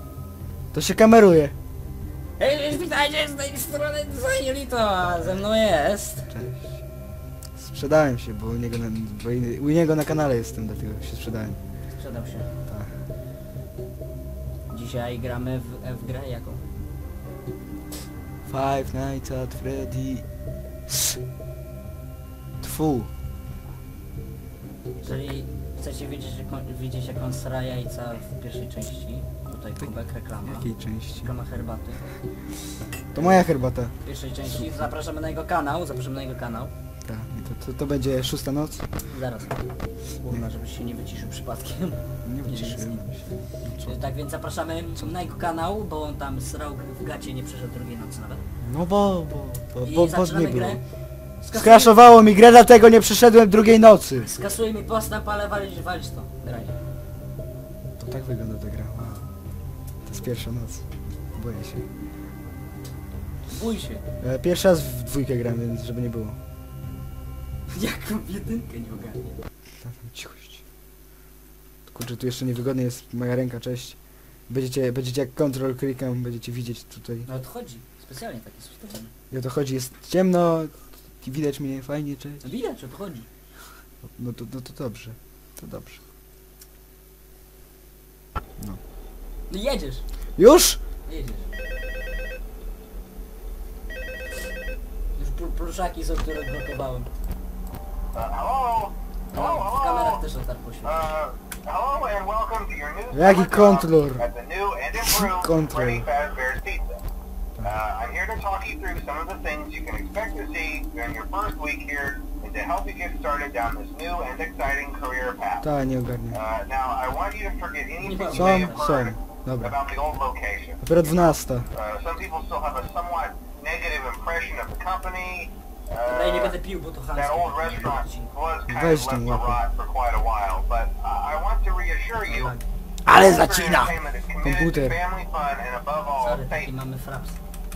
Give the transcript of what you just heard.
To się kameruje. Hej, witajcie z tej strony Zajolito, a ze mną jest... Cześć. Sprzedałem się, bo u niego na, bo u niego na kanale jestem, dlatego się sprzedałem. Sprzedał się. Tak. Dzisiaj gramy w, w grę jaką? Five Nights at Freddy. Tfu. Jeżeli chcecie wiedzieć, jaką, widzieć jak on sra jajca w pierwszej części, tutaj kubek reklama. Jakiej części? Reklama herbaty. To moja herbata. W pierwszej części zapraszamy na jego kanał, zapraszamy na jego kanał. To, to, to będzie szósta noc. Zaraz. Kurwa, żebyś się nie wyciszył przypadkiem. Nie wyciszyłem się. No co? Tak więc zapraszamy na jego kanał, bo on tam srał w gacie, nie przeszedł drugiej nocy nawet. No bo, bo, bo, I bo, bo nie było. grę. Skraszowało mi grę, dlatego nie przyszedłem drugiej nocy. skasuj mi postęp, ale walić, walić to. Graj. To tak wygląda ta gra. Wow. To jest pierwsza noc. Boję się. Bój się. E, Pierwszy raz w dwójkę gram, więc żeby nie było. Jaką jedynkę nie ogarnie. Tak, cichość. Kurczę, tu jeszcze niewygodnie jest moja ręka, cześć. Będziecie, będziecie jak control klikam, będziecie widzieć tutaj. No odchodzi. Specjalnie tak jest ustawione. I o to chodzi, jest ciemno, widać mnie fajnie, cześć. No widać, odchodzi. No to, no to dobrze, to dobrze. No jedziesz. Już? Jedziesz. Już pl- pluszaki są, które blokowałem. Uh, hello? No, w kamerach też. Uh, hello and welcome to your new Jaki summer kontrol? talk at the new and improved Kontrol. Freddy Fazbear's Pizza. Uh, I'm here to talk you through some of the things you can expect to see during your first week here and to help you get started down this new and exciting career path. Ta, nie ogarnię. Uh, now, I want you to forget anything you may Są, have są. heard Dobra. about the old location. Dopiero 12. Uh, some people still have a somewhat negative impression of the company. Dobra, ja nie będę pił, bo to chamskie. Weź tą łapę. I I you. Ale zacina! Komputer. Sorry, faith. mamy fraps.